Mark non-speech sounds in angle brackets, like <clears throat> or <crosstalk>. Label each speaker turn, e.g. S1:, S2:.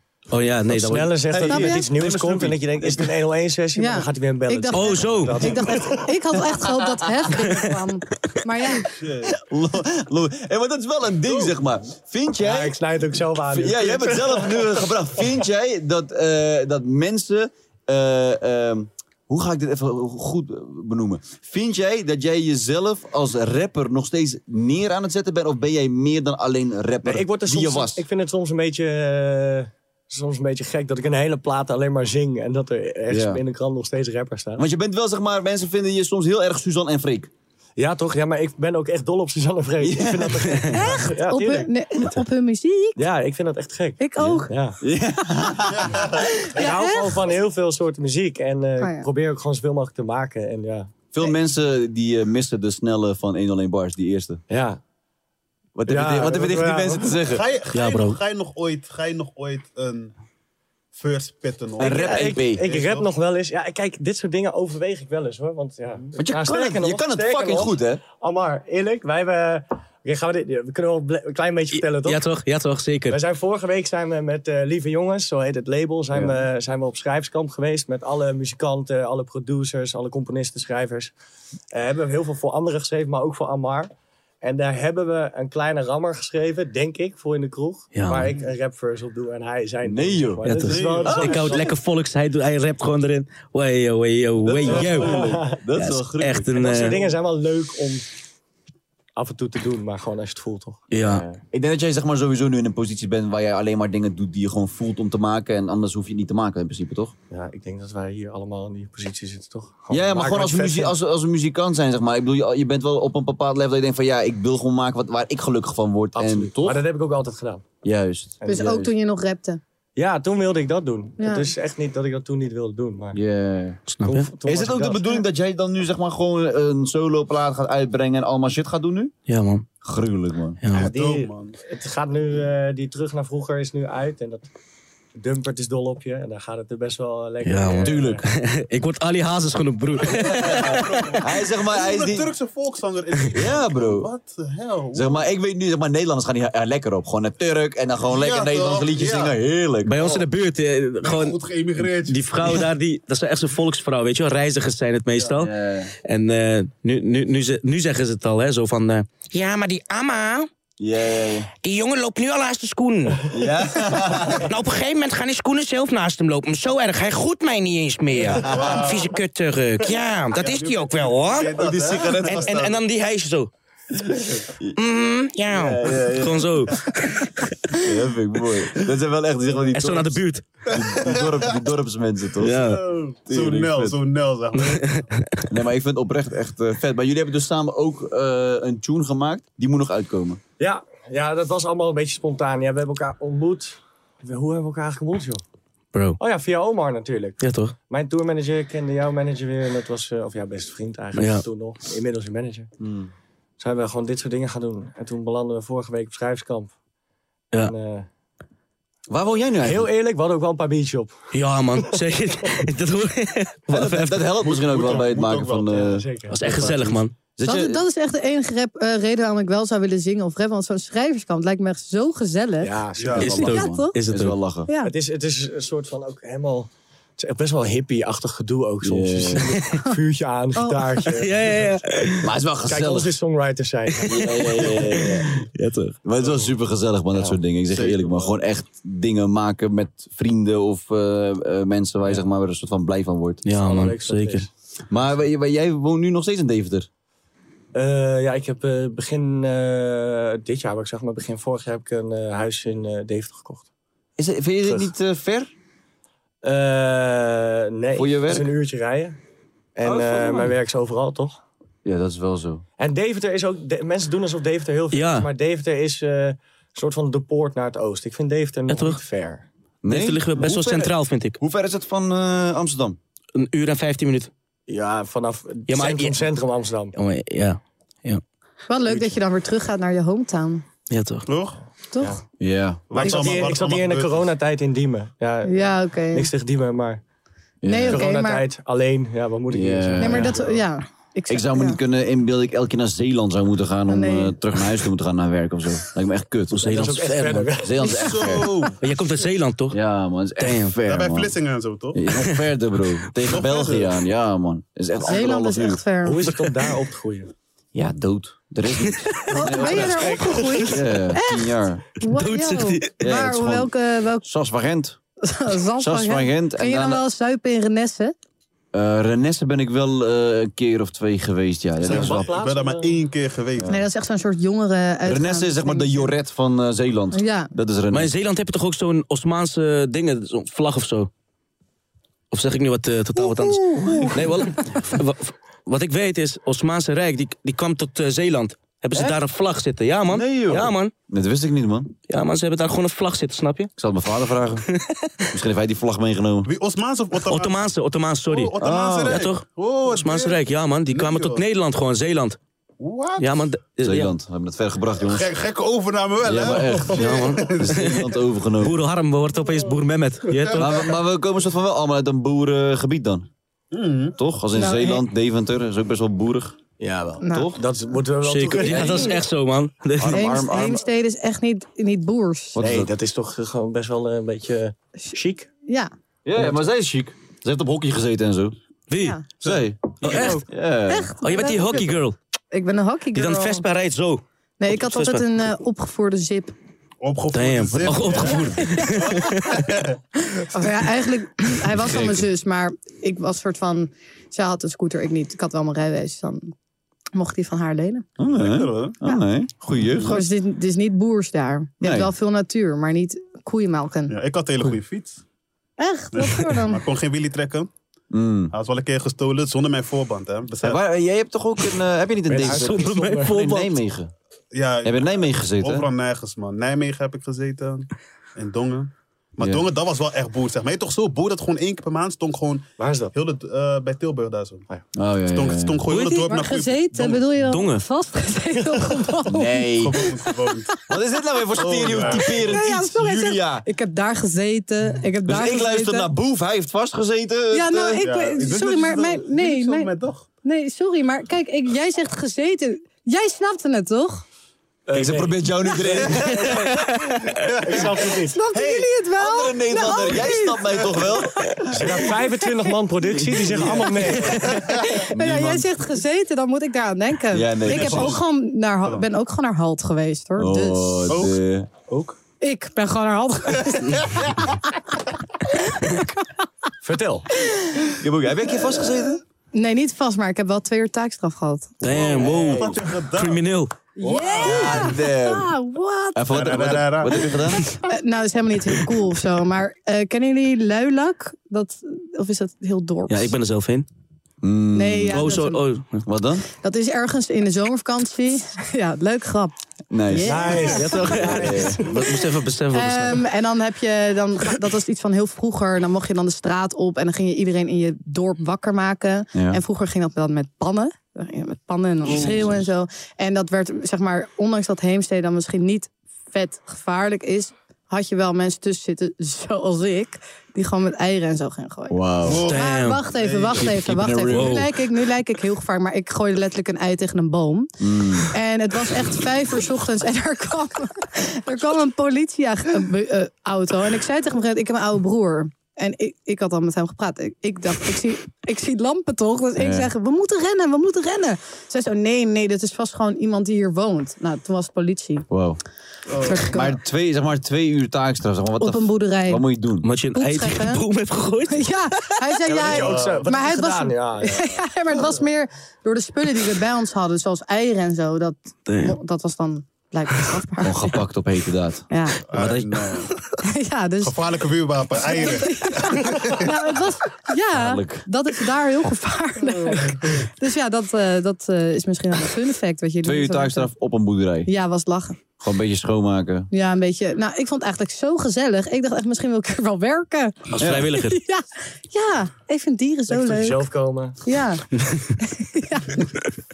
S1: Oh ja, nee. Dat wordt...
S2: Sneller zegt dat
S3: snap
S2: hij met
S3: je?
S2: iets nieuws komt en dat je denkt, is het een 1-1 sessie?
S3: Ja.
S2: Maar dan gaat hij weer een bellen.
S3: Ik dacht-
S1: Oh, zo.
S2: Dat-
S3: Ik dacht echt, ik had echt gehoopt dat het binnenkwam. Maar ja,
S4: Lo- lo- Hé, maar dat is wel een ding, zeg maar. Vind
S2: Ja,
S4: jij...
S2: ik snijd het ook zelf aan. nu.
S4: Ja, jij hebt het zelf nu gebracht.
S2: <laughs>
S4: Vind jij dat, eh, dat mensen... eh, ehm, hoe ga ik dit even goed benoemen? Vind jij dat jij jezelf als rapper nog steeds neer aan het zetten bent? Of ben jij meer dan alleen rapper
S2: Nee, ik, word er
S4: die
S2: soms,
S4: je was?
S2: ik vind het soms een beetje... eh, Soms een beetje gek dat ik een hele plaat alleen maar zing. En dat er ergens
S4: Ja.
S2: in de krant nog steeds rappers staan.
S4: Want je bent wel, zeg maar... Mensen vinden je soms heel erg Suzanne en Freek.
S2: Ja, toch? Ja, maar ik ben ook echt dol op Suzanne Vrees. Ik vind dat echt? <laughs> Ja,
S3: op,
S2: tuurlijk.
S3: hun, nee, op hun muziek.
S2: ja, ik vind dat echt gek.
S3: Ik ook.
S2: Ja. Ik
S3: Ja,
S2: hou
S3: echt?
S2: gewoon van heel veel soorten muziek. En eh,
S3: ja.
S2: ik probeer ook gewoon zoveel mogelijk te maken. En ja,
S4: <laughs> Veel mensen die eh, missen de snelle van 101 Bars, die eerste.
S2: ja.
S4: Wat heb je,
S2: Ja,
S4: tegen- wat heb je tegen die
S2: ja.
S4: mensen te zeggen?
S5: Ga je, ga,
S1: Ja,
S5: je
S1: bro.
S5: nog, ga je nog ooit, ga je nog ooit een verse pitten? of-
S4: Een rap
S2: ik,
S4: EP.
S2: ik rap nog wel eens. Ja, kijk, dit soort dingen overweeg ik wel eens hoor. Want, ja,
S4: Want je
S2: Ja,
S4: kan, het,
S2: sterker
S4: je
S2: nog,
S4: kan het
S2: sterker
S4: fucking
S2: nog,
S4: goed, hè?
S2: Amar, eerlijk, wij hebben... Oké, gaan we, dit, we kunnen wel ble- een klein beetje vertellen, toch?
S1: Ja, toch? Ja, toch?
S2: We
S1: Zeker.
S2: zijn vorige week zijn we met eh, Lieve Jongens, zo heet het label, zijn, we, zijn we op schrijverskamp geweest met alle muzikanten, alle producers, alle componisten, schrijvers. Eh, hebben we heel veel voor anderen geschreven, maar ook voor Amar. En daar hebben we een kleine rammer geschreven, denk ik, voor in de kroeg.
S1: Ja,
S2: waar
S1: man.
S2: ik een rapverse op doe en hij zijn.
S4: Nee, joh.
S2: Maar
S1: Ja,
S2: dit
S1: toch?
S2: is wel-
S1: Ik hou het lekker volks. Hij, doet- hij rapt gewoon erin. eh, Way, yo, way, yo, way, yo.
S4: Dat
S1: Ja,
S4: is
S1: het
S4: wel
S1: is
S4: gruwelijk.
S1: echt een...
S2: Dat
S1: eh,
S2: soort dingen zijn wel leuk om af en toe te doen, maar gewoon als je het voelt, toch?
S1: Ja.
S4: Ik denk dat jij zeg maar, sowieso nu in een positie bent waar jij alleen maar dingen doet die je gewoon voelt om te maken. En anders hoef je het niet te maken in principe, toch?
S2: Ja, ik denk dat wij hier allemaal in die positie zitten, toch?
S4: Ja, ja, maar
S2: maken
S4: gewoon als,
S2: wat je vet
S4: muzie- als, als een muzikant zijn, zeg maar. Ik bedoel, je, je bent wel op een bepaald level dat je denkt van ja, ik wil gewoon maken wat, waar ik gelukkig van word.
S2: vindt. Absoluut.
S4: En toch?
S2: Maar dat heb ik ook altijd gedaan.
S4: Juist.
S3: Dus ook toen je nog rapte.
S2: Ja, toen wilde ik dat doen.
S3: Ja.
S2: Het is echt niet dat ik dat toen niet wilde doen. Maar
S4: Yeah.
S2: toen,
S6: Snap je?
S2: toen was
S4: is het
S2: ik
S4: ook de
S2: dat.
S4: bedoeling dat jij dan nu zeg maar gewoon een solo plaat gaat uitbrengen en allemaal shit gaat doen nu?
S1: Ja, man.
S4: Gruwelijk man.
S1: Ja, Oh, man.
S2: Die-
S5: Dope, man.
S2: Het gaat nu, eh, die terug naar vroeger is nu uit. En dat dumpert is dol op je. En daar gaat het er best wel lekker.
S1: Ja, man.
S2: eh,
S1: Tuurlijk. ik word Ali Hazes genoemd, broer.
S4: Hij is, zeg maar, hij is
S5: Een
S4: die...
S5: Turkse volkszanger. is-
S4: <laughs> Ja bro.
S5: What the hell?
S4: Zeg maar, ik weet nu, zeg maar, Nederlanders gaan hier eh, lekker op. Gewoon naar Turk en dan gewoon lekker
S5: Ja,
S4: Nederlandse
S5: toch?
S4: liedjes
S5: Ja.
S4: zingen. Heerlijk.
S1: Bij ons in de
S2: oh.
S1: buurt, eh, gewoon
S5: Goed geëmigreerd.
S1: die vrouw daar, die, dat is echt zo'n volksvrouw, weet je wel. Reizigers zijn het meestal.
S4: Ja.
S1: En eh, nu, nu, nu, ze- nu zeggen ze het al, hè, zo van... eh, ja, maar die Amma,
S4: Ja, ja, ja.
S1: die jongen loopt nu al naast de
S4: <laughs>
S1: schoen. <laughs> nou, op een gegeven moment gaan die schoenen zelf naast hem lopen. Zo erg, hij groet mij niet eens meer. Vieze kutteruk. Ja, dat is die ook wel, hoor.
S4: Ook die sigaret
S1: En,
S4: vast
S1: en, en dan die hijsje zo. Mm, ja. gewoon zo.
S4: houden. Dat vind ik mooi. Dat zijn wel echt, zeg maar, die,
S1: En zo naar de
S4: dorps-
S1: buurt.
S4: die, die dorp, die dorpsmensen, toch?
S5: Oh, Zo
S4: Tuurlijk,
S5: nel,
S4: vet.
S5: zo nel, zeg
S4: <laughs>
S5: maar.
S4: Nee, maar ik vind het oprecht echt eh, vet. Maar jullie hebben dus samen ook eh, een tune gemaakt. Die moet nog uitkomen.
S2: Ja, ja, dat was allemaal een beetje spontaan. Ja, we hebben elkaar ontmoet. We- Hoe hebben we elkaar gemoet, joh?
S1: Bro.
S2: Oh ja, via Omar natuurlijk.
S1: Ja, toch?
S2: Mijn tourmanager kende jouw manager weer. En dat was, eh, of jouw beste vriend eigenlijk
S1: Ja.
S2: toen nog. Inmiddels een manager.
S4: Hmm.
S2: Dus Zijn we gewoon dit soort dingen gaan doen. En toen belanden we vorige week op schrijverskamp.
S1: Ja.
S2: En, eh,
S4: Waar woon jij nu
S2: heel
S4: eigenlijk?
S2: eerlijk, we hadden ook wel een paar biertjes op.
S1: Ja, man. <laughs> Zeker. dat hoor ik.
S4: <laughs> dat, dat- dat helpt misschien ook
S5: moet
S4: wel
S5: ook-
S4: bij het
S5: moet
S4: maken
S5: ook wel,
S4: van... eh,
S2: Zeker.
S1: was echt gezellig, man.
S4: zit
S3: Dat,
S4: je-
S3: is- dat is echt de enige rap, eh, reden waarom ik wel zou willen zingen of rappen. Want zo'n schrijverskamp lijkt me echt zo gezellig. Ja,
S5: Ja,
S2: Ja, zeker.
S1: Is het ook,
S3: Ja,
S1: man.
S3: toch?
S1: Is
S4: is
S1: het
S4: wel
S1: ook.
S4: lachen.
S2: Het is, het is een soort van ook helemaal. Het is echt best wel hippie-achtig gedoe ook soms.
S4: Ja.
S2: Dus, <laughs> vuurtje aan, gitaartje.
S1: Ja, ja, ja.
S4: Maar het is wel
S2: Kijk,
S4: gezellig.
S2: alles is songwriters zijn.
S4: Ja, ja, ja, ja, ja. Maar het is wel super gezellig, man, dat soort dingen. Ik zeg je eerlijk, man. Gewoon echt dingen maken met vrienden of eh, eh, mensen waar je zeg maar, weer een soort van blij van wordt.
S1: Ja,
S2: Allerleukste
S1: man.
S2: wat er
S1: Zeker.
S2: is.
S4: Maar w- w- jij woont nu nog steeds in Deventer.
S2: Eh, ja, ik heb eh, begin eh, dit jaar, maar ik zeg maar begin vorig jaar, heb ik een eh, huis in eh, Deventer gekocht.
S4: Is het, vind je dit
S2: Terug.
S4: niet eh, ver?
S2: Eh, nee,
S4: Voor je werk?
S2: het is een uurtje rijden. En
S4: Oh, voor je
S2: eh,
S4: werk.
S2: mijn werk is overal, toch?
S4: Ja, dat is wel zo.
S2: En Deventer is ook... de- mensen doen alsof Deventer heel veel
S1: Ja.
S2: is, maar Deventer is eh, een soort van de poort naar het oosten. Ik vind Deventer nog
S1: toch?
S2: niet ver.
S4: Nee?
S1: Dit liggen we best
S4: Hoe
S1: wel
S4: ver-
S1: centraal, vind ik.
S4: Hoe ver is het van eh, Amsterdam?
S1: Een uur en vijftien minuten.
S2: Ja, vanaf
S1: Ja, maar-
S2: centrum, centrum Amsterdam.
S1: Oh, maar- ja.
S3: Wel leuk dat je dan weer terug gaat naar je hometown.
S1: Ja, toch.
S5: Toch?
S3: Toch?
S2: Ja.
S4: Ja.
S5: Wat
S2: ik zat
S5: allemaal-
S2: hier,
S5: wat
S2: ik zat hier in
S5: allemaal
S2: de
S5: gebeurd is.
S2: coronatijd in Diemen. Ja,
S3: Ja, oké.
S2: niks tegen Diemen, maar
S3: Nee, oké, maar,
S2: coronatijd alleen. Ja, wat moet ik
S4: Ja.
S2: hier zeggen?
S3: nee, maar
S2: Ja.
S3: dat... Ja.
S4: Ik zou me
S3: ja.
S4: niet kunnen inbeelden dat ik elke keer naar Zeeland zou moeten gaan om
S3: Nee.
S4: eh, terug naar huis te moeten gaan naar werk of zo. Lijkt me echt kut.
S1: Zeeland is
S2: echt
S1: ver,
S2: verder
S1: man.
S2: weg.
S4: Zeeland is echt ver.
S5: Zo.
S1: Maar Jij komt uit Zeeland, toch?
S4: Ja, man. Het is echt
S1: Damn.
S4: ver,
S5: Ja, bij
S4: man.
S5: Vlissingen en zo, toch?
S4: Ja, Nog verder, bro. Tegen
S5: Nog
S4: België
S5: verder.
S4: aan. Ja, man. Is echt
S3: Zeeland
S4: anderhalf
S3: is echt
S4: uur.
S3: ver.
S2: Hoe is het om daar op te groeien?
S4: Ja, dood. De rest niet. <laughs>
S3: Oh, ben je daar opgegroeid?
S4: Ja, tien jaar.
S3: Wow.
S1: Dood, zegt hij.
S4: Ja, het
S3: maar
S4: is gewoon-
S3: welke, welke
S4: Sas van Gent.
S3: zand
S4: Sas van Gent.
S3: Kun
S4: En
S3: je dan
S4: dan,
S3: wel zuipen in Renesse?
S4: eh, Renesse ben ik wel eh, een keer of twee geweest, ja. Dat
S5: Zeg
S4: is
S5: maar,
S4: wel...
S5: Ik ben daar maar één keer geweest.
S3: Nee, dat is echt zo'n soort jongeren uit.
S4: Renesse is zeg maar de Joret van eh, Zeeland.
S3: Ja.
S4: Dat is
S1: Maar in
S4: Renesse.
S1: Zeeland heb je toch ook zo'n Osmaanse dingen, zo'n vlag of zo? Of zeg ik nu wat, eh, totaal wat anders? Nee, wel, <laughs> wa- wat ik weet is, Osmaanse Rijk, die, die kwam tot eh, Zeeland. Hebben ze daar een vlag zitten? Ja, man.
S4: Nee, joh.
S1: Ja, man.
S4: Dat wist ik niet, man.
S1: Ja, man, ze hebben daar gewoon een vlag zitten, snap je?
S4: Ik zal het mijn vader vragen. Misschien heeft hij die vlag meegenomen.
S5: Wie, Osmaans of Ottomaans?
S1: Ottomaanse, Ottomaanse, sorry.
S5: Oh, Ottomaanse
S4: Ah.
S5: Rijk.
S1: ja, toch?
S5: Oh, wat
S1: Osmaanse
S5: weer.
S1: Rijk, ja, man. Die
S5: Nee,
S1: kwamen
S5: joh.
S1: tot Nederland gewoon, Zeeland.
S5: What?
S1: Ja, man. de- ja.
S4: Zeeland. We hebben het ver gebracht, jongens.
S5: Gek, gekke overname wel,
S4: Ja,
S5: hè?
S4: maar echt.
S1: Ja, man.
S4: Zeeland overgenomen.
S1: Boer Harm wordt opeens Boer Mehmet. Je weet toch?
S4: Maar, we- maar we komen soort van wel allemaal uit een boerengebied dan. Toch? Als in
S3: Nou,
S4: Zeeland, Deventer, is ook best wel boerig.
S3: Nou,
S4: Toch?
S2: Dat moeten we wel
S1: Zeker.
S2: toegeven.
S1: Ja, dat is echt zo, man.
S3: Heems-
S4: arm, arm.
S3: Heemstede is echt niet, niet boers.
S4: Wat is
S2: Nee,
S4: dat?
S2: dat is toch eh, gewoon best wel eh, een beetje eh, chic.
S3: Ja.
S4: Ja, ja, maar zij is chic. Ze heeft op hockey gezeten en zo.
S1: Wie?
S3: ja.
S4: Zij?
S1: Oh, echt?
S4: Ja.
S3: Echt?
S1: Oh, je bent die hockeygirl.
S3: Ik ben een hockey
S1: Die dan Vespa rijdt zo.
S3: Nee, ik had
S1: Vespa.
S3: altijd een eh, opgevoerde zip.
S5: Opgevoerd.
S1: Damn.
S5: zin.
S1: Oh, opgevoerd.
S3: Oh, ja, eigenlijk, <clears throat> hij was van mijn zus, maar ik was soort van... Zij had een scooter, ik niet. Ik had wel mijn rijwijs. Dan mocht hij van haar lenen.
S4: Oh, nee.
S5: Lekker, hoor.
S4: Oh, nee. Goeie jeugd gehad.
S3: Dus dit, dit is niet boers daar. Je
S4: Nee.
S3: hebt wel veel natuur, maar niet koeienmelken.
S5: Ja, ik had een hele goede fiets.
S3: Echt? Wat
S4: <laughs>
S3: voor
S5: Maar
S3: dan?
S5: ik kon geen wheelie trekken.
S4: Mm.
S5: Hij was wel een keer gestolen zonder mijn voorband, hè?
S4: En
S5: Besef.
S4: waar- jij hebt toch ook een... eh, heb je niet een Deventer?
S1: Zonder mijn
S4: In
S1: voorband.
S4: Nijmegen.
S5: Ja,
S4: Heb je in Nijmegen gezeten? hè?
S5: overal nergens, man. Nijmegen heb ik gezeten. In Dongen. Maar
S4: Ja.
S5: Dongen, dat was wel echt boer, zeg maar. Je toch zo boer dat gewoon één keer per maand stonk gewoon
S2: Waar is dat?
S5: heel het, eh, bij Tilburg daar zo.
S4: Oh, ja, ja, ja,
S5: Stonk,
S4: ja.
S5: stonk gewoon heel het
S1: Hoe
S5: dorp
S3: Maar
S5: naar
S3: gezeten, bedoel je
S1: Dongen.
S3: dan vastgezeten of
S4: <laughs>
S3: gewoon?
S4: Nee.
S5: Gewoon, gewoon.
S4: <laughs> Wat is dit nou weer voor stereotyperend
S3: Nee, ja,
S4: iets,
S3: sorry, zeg-
S4: Julia?
S3: Ik heb daar gezeten, ik heb
S4: Dus
S3: daar
S4: ik
S3: gezeten.
S4: luister naar Boef, hij heeft vastgezeten.
S3: Ja, nou,
S5: Ja,
S3: ik,
S5: ik
S3: ben
S5: weet
S3: sorry,
S5: niet
S3: maar
S5: of-
S3: mijn,
S5: ik weet niet
S3: nee,
S5: of
S3: mijn,
S5: mijn dag.
S3: nee, sorry, maar kijk, ik, jij zegt gezeten. Jij snapte het toch?
S4: Kijk, ze probeert jou nu erin.
S2: Ik snap het niet.
S3: Snapten jullie het wel?
S4: Andere Nederlander,
S3: Nou,
S4: jij
S3: niet.
S4: snapt mij toch wel?
S2: Ze hebben 25 man productie, die zeggen allemaal nee.
S3: Nou ja, jij zegt gezeten, dan moet ik daaraan denken.
S4: Ja, nee,
S3: ik heb
S4: precies.
S3: ook gewoon naar, Ha- ben ook gewoon naar Halt geweest, hoor. Dus
S4: Oh, de-
S3: ik ben gewoon naar Halt geweest.
S2: Vertel.
S4: Ik heb ook- Heb ik je vastgezeten?
S3: Nee, niet vast, maar ik heb wel twee uur taakstraf gehad.
S1: Damn, wow.
S5: Wat heb je gedaan?
S1: Crimineel.
S4: Ah, damn. Eh,
S3: Ah, what?
S4: Even, wat,
S5: Ra, ra,
S4: wat-
S5: ra, ra.
S4: wat heb je gedaan?
S3: Eh, nou, dat is helemaal niet heel cool of zo. Maar eh, kennen jullie Luilak? Dat, of is dat heel dorp?
S1: Ja, ik ben er zelf heen.
S3: Nee,
S4: Mm.
S3: ja,
S1: Oh,
S3: dat,
S1: zo.
S3: is-
S1: Oh.
S4: <laughs> Wat dan?
S3: dat is ergens in de zomervakantie. <laughs> ja, leuk grap.
S4: Nice. Eh,
S3: Yeah.
S2: Nice. Dat wel
S1: Dat moest even beseffen. wat er staat.
S3: Ehm, en dan heb je, dan, dat was iets van heel vroeger, dan mocht je dan de straat op en dan ging je iedereen in je dorp wakker maken.
S4: Ja.
S3: En vroeger ging dat dan met pannen. Dan ging je Met pannen en dan schreeuwen en zo. En dat werd, zeg maar, ondanks dat Heemstede dan misschien niet vet gevaarlijk is, had je wel mensen tussen zitten, zoals ik, die gewoon met eieren en zo gingen gooien.
S4: Wauw.
S3: Maar
S1: Damn.
S3: wacht even, wacht
S4: Keep-
S3: even,
S4: keep it
S3: wacht even.
S4: real.
S3: Nu lijk, ik, nu lijk ik heel gevaarlijk, maar ik gooide letterlijk een ei tegen een boom.
S4: Mm.
S3: En het was echt vijf uur 's ochtends en er kwam, er kwam een politieauto. En ik zei tegen mijn vriend, ik heb een oude broer. En ik, ik had al met hem gepraat. Ik, ik dacht, ik zie, ik zie lampen toch? Dus ik
S4: Ja.
S3: zeg, we moeten rennen, we moeten rennen. Zij zo, nee, nee, dat is vast gewoon iemand die hier woont. Nou, toen was het politie.
S4: Wow.
S3: Toen werd ik,
S4: Maar twee, zeg maar twee uur taakstraf. Zeg maar, wat
S3: op
S4: de
S3: een
S4: f-
S3: boerderij.
S4: Wat moet je doen?
S1: Omdat je een
S3: Poep
S1: ei tegen de
S3: scheppen.
S1: boom hebt
S3: <laughs>
S1: gegooid.
S3: Ja, hij zei, jij.
S2: Wat
S3: Maar
S2: heb
S3: het
S2: je
S3: was-
S2: gedaan? Ja, ja.
S3: <laughs> Ja, maar het was meer door de spullen die we bij ons hadden, zoals eieren en zo. Dat,
S1: Damn.
S3: dat was dan blijkbaar strafbaar.
S4: Gewoon gepakt op hete
S3: <laughs>
S4: daad.
S3: Ja,
S1: Maar dat-
S3: <laughs> ja dus.
S5: Gevaarlijke vuurwapen,
S4: Oh,
S5: eieren.
S3: Nou, het was, ja,
S4: Gevaarlijk.
S3: dat is daar heel gevaarlijk. Dus ja, dat, eh, dat eh, is misschien wel een fun fact. Wat jullie
S4: Twee uur
S3: niet zouden
S4: taakstraf op een boerderij.
S3: weten. Ja, was lachen.
S4: Gewoon een beetje schoonmaken.
S3: Ja, een beetje. Nou, ik vond het eigenlijk zo gezellig. Ik dacht echt, misschien wil ik er wel werken. <laughs>
S1: Als vrijwilliger.
S3: Ja, ja ik vind dieren zo
S2: Lekker tot
S3: leuk.
S2: jezelf komen.
S3: Ja.
S2: Yeah,